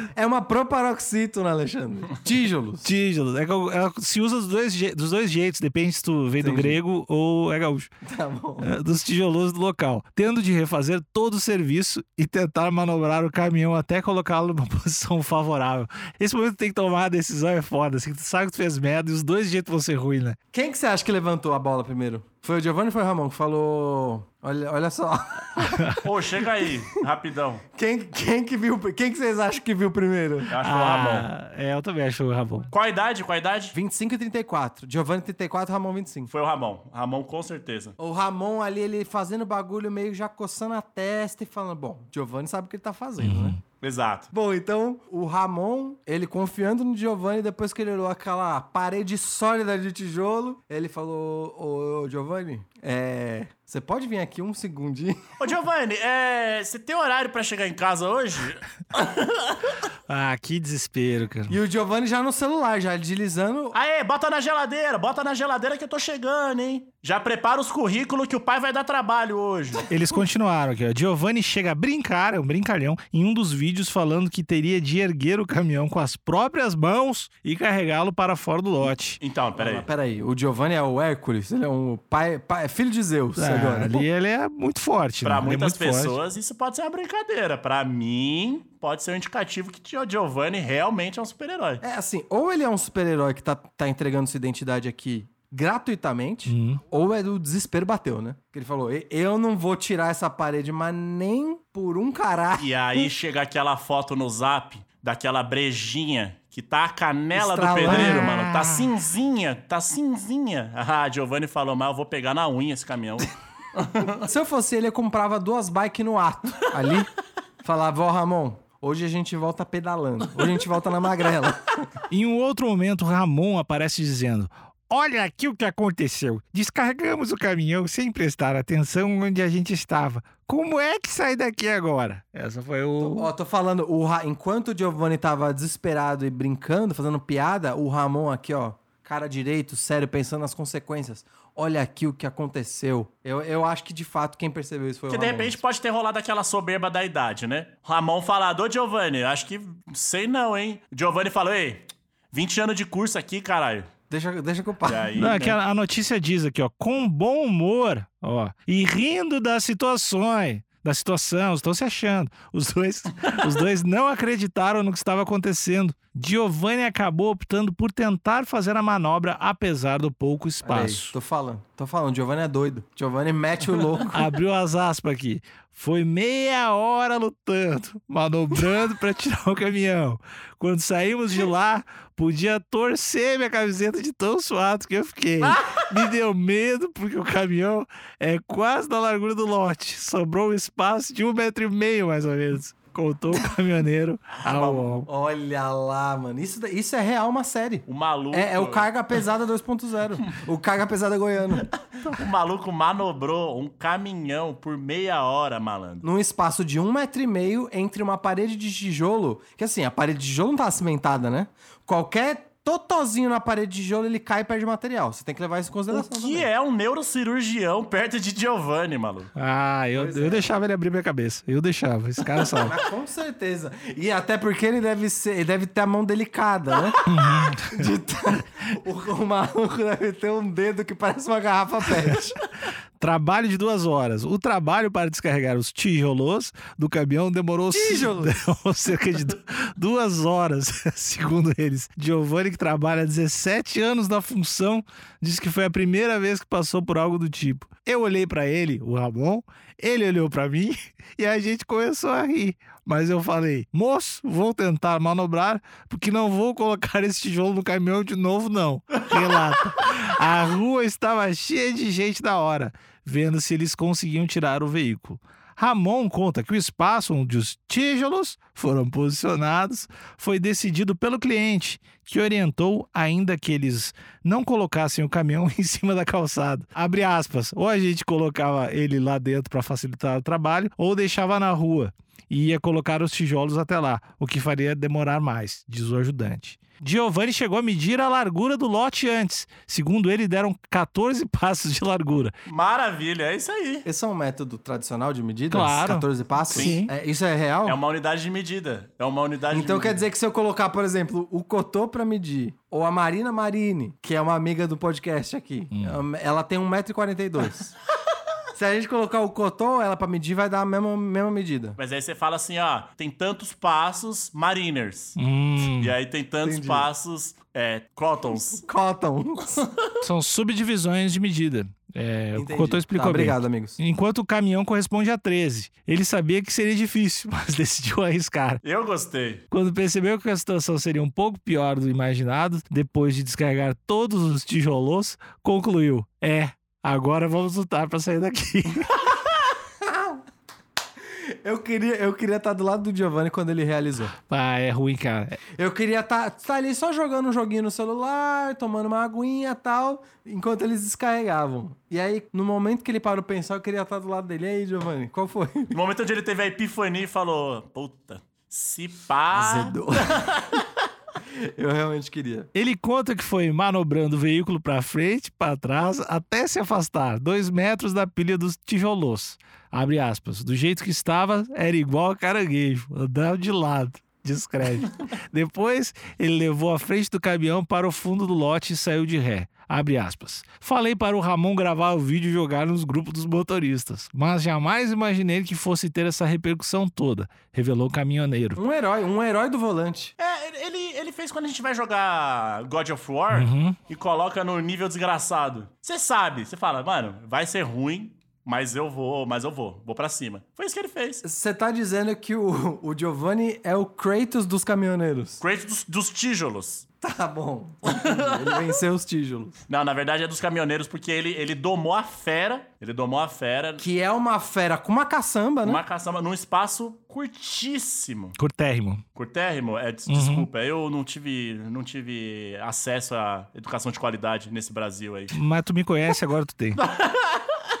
É uma proparoxítona, Alexandre. Tíjolos. Tijolos, é, que ela se usa dos dois, dos dois jeitos, depende se tu veio do grego ou é gaúcho. Tá bom. é, dos tijolos do local, tendo de refazer todo o serviço e tentar manobrar o caminhão até colocá-lo numa posição favorável. Esse momento tem que tomar a decisão é foda, assim, tu sabe que tu fez merda e os dois jeitos vão ser ruins, né? Quem que você acha que levantou a bola primeiro? Foi o Giovanni ou foi o Ramon que falou... Olha, olha só. Ô, chega aí, rapidão. Quem, quem que viu... Quem que vocês acham que viu primeiro? Eu acho foi o Ramon. Ah, é, eu também acho o Ramon. Qual a idade? Qual a idade? 25 e 34. Giovanni 34, Ramon 25. Foi o Ramon. Ramon, com certeza. O Ramon ali, ele fazendo bagulho meio já coçando a testa e falando, bom, Giovanni sabe o que ele tá fazendo, né? Exato. Bom, então o Ramon, ele confiando no Giovanni, depois que ele olhou aquela parede sólida de tijolo, ele falou: Ô, ô Giovanni, é. Você pode vir aqui um segundinho? Ô, Giovanni, é... você tem horário pra chegar em casa hoje? Ah, que desespero, cara. E o Giovanni já no celular, já deslizando. Aê, bota na geladeira, bota na geladeira que eu tô chegando, hein? Já prepara os currículos que o pai vai dar trabalho hoje. Eles continuaram aqui, ó. Giovanni chega a brincar, é um brincalhão, em um dos vídeos falando que teria de erguer o caminhão com as próprias mãos e carregá-lo para fora do lote. Então, peraí. peraí, o Giovanni é o Hércules, ele é um pai, pai filho de Zeus Ah, agora. ali ele é muito forte, Pra né? É muitas forte. pessoas, isso pode ser uma brincadeira. Pra mim, pode ser um indicativo que o Giovanni realmente é um super-herói. É assim, ou ele é um super-herói que tá, tá entregando sua identidade aqui gratuitamente, Uhum. ou é do desespero bateu, né? Que ele falou: "E- eu não vou tirar essa parede, mas nem por um caralho. E aí chega aquela foto no zap daquela brejinha que tá a canela Estralando. do pedreiro, mano. Tá cinzinha, tá cinzinha. Ah, Giovanni falou, mas eu vou pegar na unha esse caminhão. Se eu fosse ele, eu comprava duas bikes no ato ali. Falava, ó, Ramon, hoje a gente volta pedalando. Hoje a gente volta na magrela. Em um outro momento, Ramon aparece dizendo: Olha aqui o que aconteceu. Descarregamos o caminhão sem prestar atenção onde a gente estava. Como é que sai daqui agora? Essa foi o. Ó, tô falando, o Ra- enquanto o Giovanni tava desesperado e brincando, fazendo piada, o Ramon aqui, ó, cara direito, sério, pensando nas consequências. Olha aqui o que aconteceu. Eu, eu acho que de fato quem percebeu isso foi Porque o de Ramon. repente pode ter rolado aquela soberba da idade, né? Ramon falador, Giovanni, acho que sei não, hein? Giovanni falou, ei, 20 anos de curso aqui, caralho. Deixa, deixa com o E pai. aí, Não, né? é que a, a notícia diz aqui, ó, com bom humor, ó, e rindo das situações, da situação, estão se achando. Os dois, os dois não acreditaram no que estava acontecendo. Giovanni acabou optando por tentar fazer a manobra apesar do pouco Olha aí, espaço. tô falando, tô falando, Giovanni é doido. Giovanni mete o louco. Abriu as aspas aqui. Foi meia hora lutando, manobrando para tirar o caminhão. Quando saímos de lá, podia torcer minha camiseta de tão suado que eu fiquei. Me deu medo porque o caminhão é quase na largura do lote. Sobrou um espaço de um metro e meio, mais ou menos. Contou o caminhoneiro ao UOL. Olha lá, mano. Isso, isso é real uma série. O maluco. É, é o Carga Pesada 2.0. o Carga Pesada goiano. O maluco manobrou um caminhão por meia hora, malandro. Num espaço de um metro e meio entre uma parede de tijolo. Que assim, a parede de tijolo não tá cimentada, né? Qualquer totozinho na parede de tijolo, ele cai e perde material. Você tem que levar isso em O consideração. que também. é um neurocirurgião perto de Giovanni, maluco? Ah, eu, eu deixava ele abrir minha cabeça. Eu deixava. Esse cara sabe. Mas com certeza. E até porque ele deve ser, ele deve ter a mão delicada, né? De tá- o, o maluco deve ter um dedo que parece uma garrafa pet. Trabalho de duas horas. O trabalho para descarregar os tijolos do caminhão demorou, cerca de du- duas horas, segundo eles. Giovanni, que trabalha há 17 anos na função, disse que foi a primeira vez que passou por algo do tipo. Eu olhei para ele, o Ramon, ele olhou para mim e a gente começou a rir. Mas eu falei, moço, vou tentar manobrar, porque não vou colocar esse tijolo no caminhão de novo, não. Relata. A rua estava cheia de gente da hora, vendo se eles conseguiam tirar o veículo. Ramon conta que o espaço onde os tijolos foram posicionados foi decidido pelo cliente, que orientou ainda que eles não colocassem o caminhão em cima da calçada. Abre aspas, ou a gente colocava ele lá dentro para facilitar o trabalho, ou deixava na rua e ia colocar os tijolos até lá, o que faria demorar mais, diz o ajudante. Giovanni chegou a medir a largura do lote antes. Segundo ele, deram 14 passos de largura. Maravilha, é isso aí. Esse é um método tradicional de medida? Claro. 14 passos? Sim. É, isso é real? É uma unidade de medida. É uma unidade Então de quer dizer que se eu colocar, por exemplo, o Cotô pra medir, ou a Marina Marini, que é uma amiga do podcast aqui, ela tem 1,42m. se a gente colocar o Cotô, ela pra medir, vai dar a mesma, mesma medida. Mas aí você fala assim, ó, tem tantos passos mariners. Hum, E aí tem tantos Entendi. passos é, cottons. Cotton. são subdivisões de medida. É, o. Cotô explicou Tá, bem. Obrigado, amigos. Enquanto o caminhão corresponde a 13. Ele sabia que seria difícil, mas decidiu arriscar. Eu gostei. Quando percebeu que a situação seria um pouco pior do imaginado, depois de descarregar todos os tijolos, concluiu: É, agora vamos lutar para sair daqui. Eu queria eu queria estar do lado do Giovanni quando ele realizou. ah, é ruim, cara. Eu queria estar ali só jogando um joguinho no celular, tomando uma aguinha e tal, enquanto eles descarregavam. E aí, no momento que ele parou pra pensar, eu queria estar do lado dele. E aí, Giovanni, qual foi? No momento onde ele teve a epifania e falou, puta, se pá... Eu realmente queria. Ele conta que foi manobrando o veículo para frente, para trás, até se afastar, dois metros da pilha dos tijolos. Abre aspas. Do jeito que estava, era igual a caranguejo, andava de lado. Descreve. Depois, ele levou a frente do caminhão para o fundo do lote e saiu de ré. Abre aspas. Falei para o Ramon gravar o vídeo e jogar nos grupos dos motoristas, mas jamais imaginei que fosse ter essa repercussão toda, revelou o caminhoneiro. Um herói, um herói do volante. É, ele, fez quando a gente vai jogar God of War Uhum. e coloca no nível desgraçado. Você sabe, você fala, mano, vai ser ruim, mas eu vou, mas eu vou, vou pra cima. Foi isso que ele fez. Você tá dizendo que o, o Giovanni é o Kratos dos caminhoneiros. Create dos, dos tijolos. Tá bom. Ele venceu os tijolos. Não, na verdade é dos caminhoneiros, porque ele, ele domou a fera. Ele domou a fera Que é uma fera com uma caçamba, né? numa caçamba, num espaço curtíssimo. Curtérrimo. Curtérrimo? É, des- Uhum. desculpa, eu não tive, não tive acesso à educação de qualidade nesse Brasil aí. Mas tu me conhece, agora tu tem.